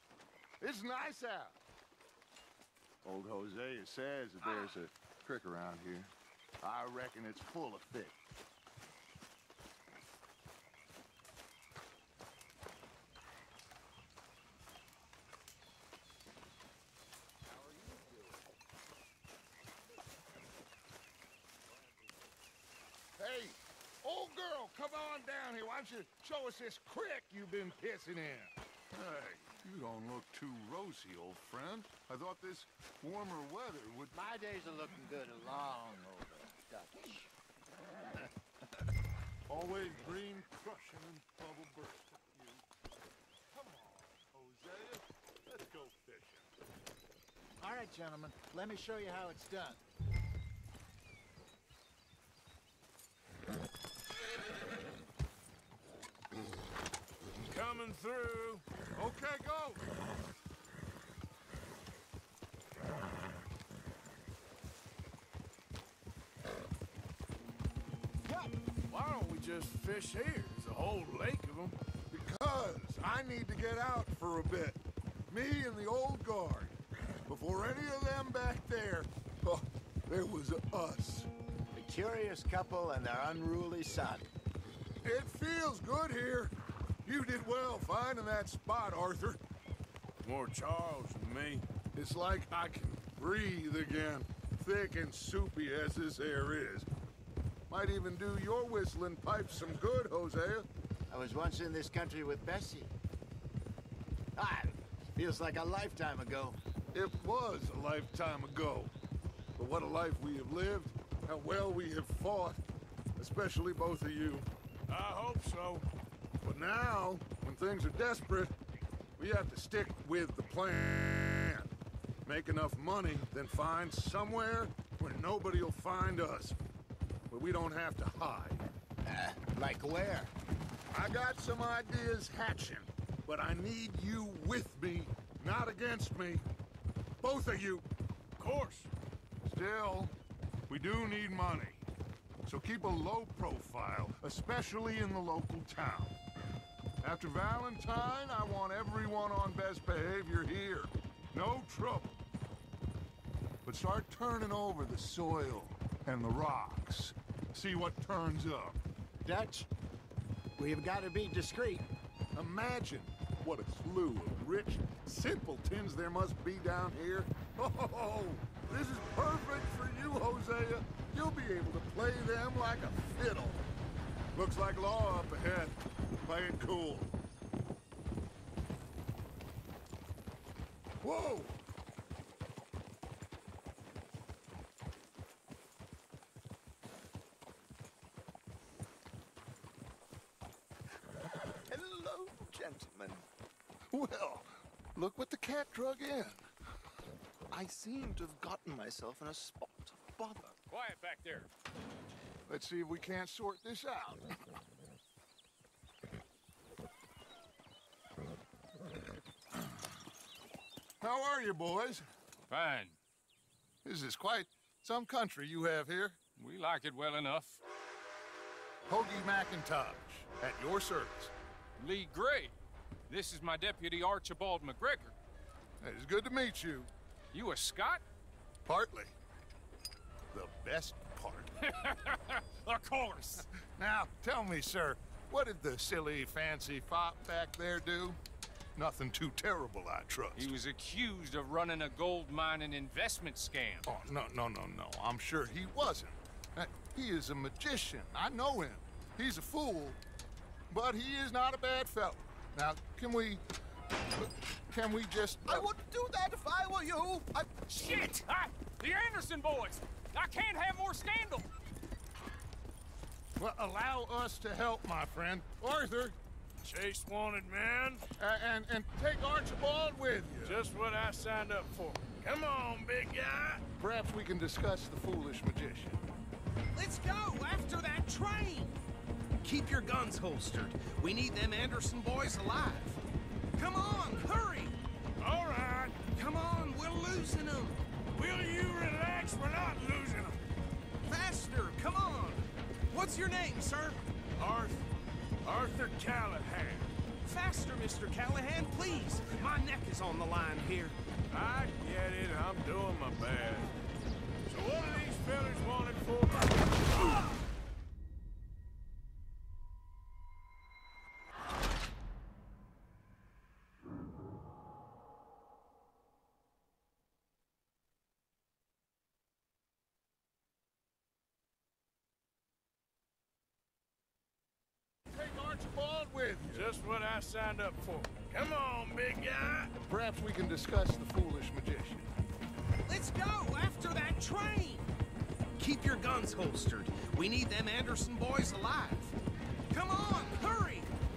It's nice out. Old Hosea says that there's a ah. creek around here. I reckon it's full of fish. Hey, old girl, come on down here. Why don't you show us this creek you've been pissing in? Hey, you don't look too rosy, old friend. I thought this warmer weather would... My days are looking good along over Dutch. Always green crushing and bubble bursting. You. Come on, Hosea. Let's go fishing. All right, gentlemen, let me show you how it's done. Coming through. Okay, go. Why don't we just fish here? There's a whole lake of them. Because I need to get out for a bit. Me and the old guard. Before any of them back there, oh, there was us. A curious couple and their unruly son. It feels good here. You did well finding that spot, Arthur. More Charles than me. It's like I can breathe again, thick and soupy as this air is. Might even do your whistling pipes some good, Hosea. I was once in this country with Bessie. Ah, feels like a lifetime ago. It was a lifetime ago. But what a life we have lived, how well we have fought, especially both of you. I hope so. But now, when things are desperate, we have to stick with the plan. Make enough money, then find somewhere where nobody will find us. Where we don't have to hide. Uh, like where? I got some ideas hatching, but I need you with me, not against me. Both of you. Of course. Still, we do need money. So keep a low profile, especially in the local town. After Valentine, I want everyone on best behavior here. No trouble. But start turning over the soil and the rocks. See what turns up. Dutch, we've got to be discreet. Imagine what a slew of rich simpletons there must be down here. Oh, this is perfect for you, Hosea. You'll be able to play them like a fiddle. Looks like law up ahead. Play it cool. Whoa! Hello, gentlemen. Well, look what the cat drug in. I seem to have gotten myself in a spot of bother. Quiet back there. Let's see if we can't sort this out. How are you, boys? Fine. This is quite some country you have here. We like it well enough. Hoagie McIntosh, at your service. Leigh Gray. This is my deputy Archibald MacGregor. It's good to meet you. You a Scot? Partly. The best part. of course. Now, tell me, sir, what did the silly, fancy fop back there do? Nothing too terrible, I trust. He was accused of running a gold mining investment scam. Oh, no, no, no, no. I'm sure he wasn't. Uh, He is a magician. I know him. He's a fool, but he is not a bad fellow. Now, can we... Can we just... I wouldn't do that if I were you. I... Shit! Ah, the Anderson boys! I can't have more scandal! Well, allow us to help, my friend. Arthur, Chase wanted man. uh, and, and take Archibald with you. Just what I signed up for. Come on, big guy. Perhaps we can discuss the foolish magician. Let's go after that train! Keep your guns holstered. We need them Anderson boys alive. Come on, hurry! All right. Come on, we're losing them. Will you relax? We're not losing them. Faster, come on. What's your name, sir? Arthur. Arthur Callahan. Faster, Mr. Callahan, please. My neck is on the line here. I get it. I'm doing my best. So what are these fellas wanted for? Take Archibald with you. Just what I signed up for. Come on, big guy. Perhaps we can discuss the foolish magician. Let's go after that train! Keep your guns holstered. We need them Anderson boys alive. Come on, hurry!